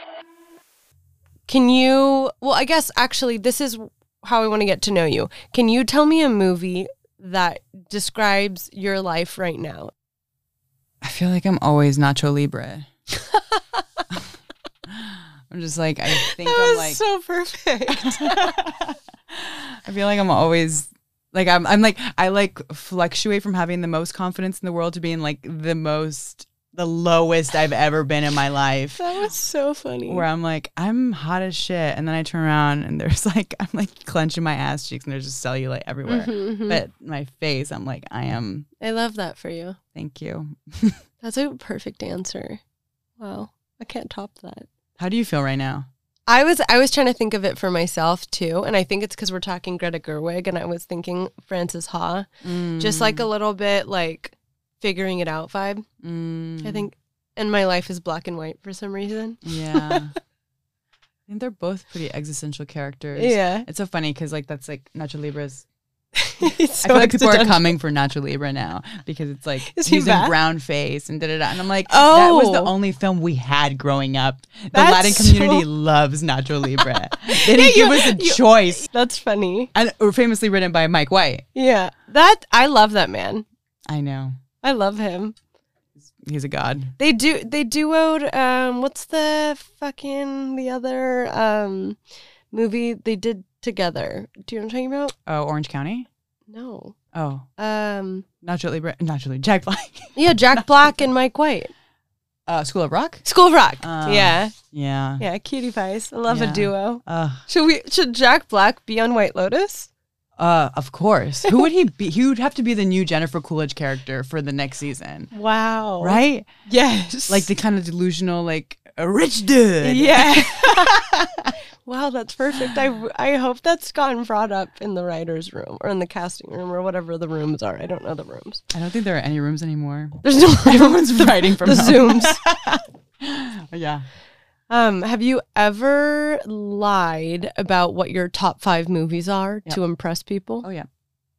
Can you, well, I guess actually, this is how I want to get to know you. Can you tell me a movie that describes your life right now? I feel like I'm always Nacho Libre. I'm just like I think that I'm was like so perfect. I feel like I'm always like I'm I'm like I like fluctuate from having the most confidence in the world to being like the most the lowest I've ever been in my life. that was so funny. Where I'm like, I'm hot as shit. And then I turn around and there's like I'm like clenching my ass cheeks and there's just cellulite everywhere. Mhm, mhm. But my face, I'm like, I am I love that for you. thank you. That's a perfect answer. Wow. I can't top that. How do you feel right now? I was I was trying to think of it for myself too, and I think it's because we're talking Greta Gerwig, and I was thinking Frances Ha, just like a little bit like figuring it out vibe. Mm. I think, and my life is black and white for some reason. Yeah. I think they're both pretty existential characters. Yeah, It's so funny because like that's like Nacho Libre's. it's I feel like people are accidental. coming for Nacho Libre now because it's like Is he he's back? in brown face and da da da. And I'm like, oh, that was the Oh. only film we had growing up. The That's Latin community so- loves Nacho Libre. they didn't you- give us a you- choice. That's funny. And or famously written by Mike White. Yeah, that I love that man. I know I love him. he's a god. They do they duoed um what's the fucking the other um movie they did together. Do you know what I'm talking about? Oh, Orange County. No. Oh, Um Nacho Libre. Nacho Libre. Jack Black. yeah, Jack Black and Mike White. Uh, School of Rock. School of Rock. Uh, yeah. Yeah. Yeah, cutie pies. I love yeah. a duo. Ugh. Should we should Jack Black be on White Lotus? Uh, of course. Who would he be? He would have to be the new Jennifer Coolidge character for the next season, Wow. right? Yes. Like the kind of delusional, like a rich dude. Yeah. wow, that's perfect. I, I hope that's gotten brought up in the writer's room or in the casting room or whatever the rooms are. I don't know the rooms. I don't think there are any rooms anymore. There's no Everyone's writing from the home. Zooms. Yeah. Um, have you ever lied about what your top five movies are Yep. to impress people? Oh yeah.